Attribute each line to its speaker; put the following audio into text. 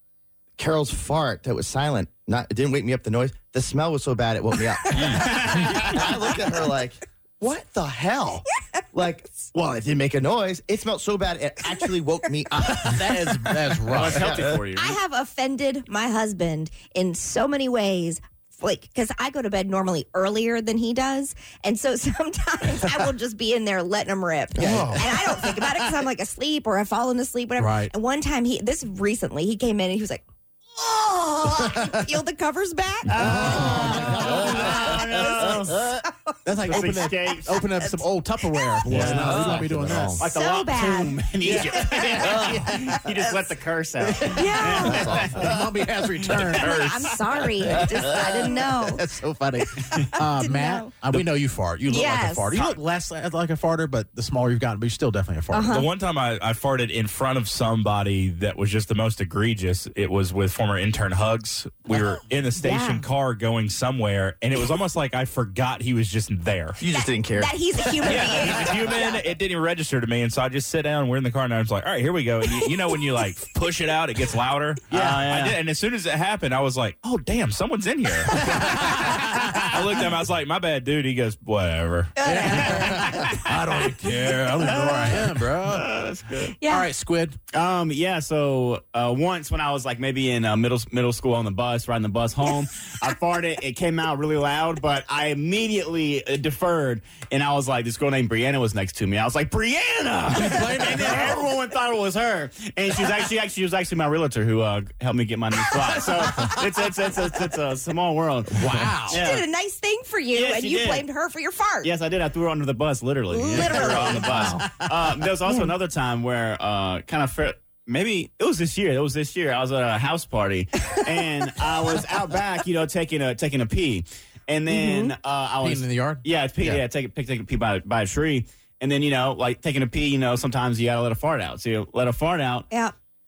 Speaker 1: Carol's fart that was silent. Not it didn't wake me up. The noise, the smell was so bad it woke me up. And I looked at her like, "What the hell?" Like, well, it didn't make a noise. It smelled so bad it actually woke me up.
Speaker 2: that is that's
Speaker 3: Well, it's
Speaker 2: rough.
Speaker 3: healthy for you.
Speaker 4: I have offended my husband in so many ways. Like, because I go to bed normally earlier than he does. And so sometimes I will just be in there letting him rip. And I don't think about it because I'm like asleep or I've fallen asleep, whatever.
Speaker 2: Right.
Speaker 4: And one time he, this recently, he came in and he was like, oh, I can peel the covers back.
Speaker 3: Oh, no.
Speaker 2: That's like
Speaker 3: Those
Speaker 2: open up,
Speaker 3: escapes.
Speaker 2: open up some old Tupperware. Boy,
Speaker 3: Yeah.
Speaker 2: no, we won't be doing this.
Speaker 3: Like
Speaker 4: So
Speaker 3: the locked
Speaker 4: bad.
Speaker 3: tomb in Egypt. you just let the curse out.
Speaker 4: yeah.
Speaker 1: That's awful.
Speaker 2: Mommy has returned.
Speaker 4: I'm like, I'm sorry. I just, I didn't know.
Speaker 2: That's so funny. Uh,
Speaker 4: Didn't
Speaker 2: Matt,
Speaker 4: know.
Speaker 2: uh, we know you fart. You look like
Speaker 4: Yes.
Speaker 2: a farter. You look less like a farter, but the smaller you've gotten, but you're still definitely a farter.
Speaker 4: Uh-huh.
Speaker 5: The one time I, I farted in front of somebody that was just the most egregious, it was with former intern Hugs. We were
Speaker 3: Oh,
Speaker 5: in the station
Speaker 4: Yeah.
Speaker 5: car going somewhere, and it was almost like I forgot he was just there.
Speaker 1: You just didn't care.
Speaker 4: That he's a human
Speaker 5: Yeah,
Speaker 4: being.
Speaker 5: he's a human. It didn't even register to me, and so I just sit down. We're in the car, and I'm just like, "All right, here we go." And you, you know when you like push it out, it gets louder.
Speaker 3: Yeah.
Speaker 5: I did, and as soon as it happened, I was like, "Oh damn, someone's in here." I looked at him. I was like, "My bad, dude." He goes, "Whatever." I don't care. I don't know where I am.
Speaker 2: Yeah, bro.
Speaker 4: Yeah.
Speaker 2: All right, Squid.
Speaker 3: Um, yeah. So uh, once when I was like maybe in uh, middle middle school on the bus, riding the bus home, I farted. It came out really loud, but I immediately uh, deferred, and I was like, this girl named Brianna was next to me. I was like, Brianna, and then everyone thought it was her, and she was actually actually she was actually my realtor who uh, helped me get my new spot. So it's it's it's it's, it's a small world.
Speaker 2: Wow.
Speaker 4: She did a nice thing for you,
Speaker 3: Yeah,
Speaker 4: and
Speaker 3: she
Speaker 4: you
Speaker 3: did.
Speaker 4: blamed her for your fart.
Speaker 3: Yes, I did. I threw her under the bus, literally. Yeah, I threw her on the bus. Uh, there was also another time where, uh, kind of, fair, maybe it was this year. It was this year. I was at a house party, and I was out back, you know, taking a taking a pee, and then uh, I was
Speaker 2: Peeing in the yard?
Speaker 3: Yeah, it's pee. Yeah,
Speaker 2: Yeah.
Speaker 3: take a pick, take a pee by by a tree, and then you know, like taking a pee. You know, sometimes you gotta let a fart out. So you let a fart out,
Speaker 4: Yeah.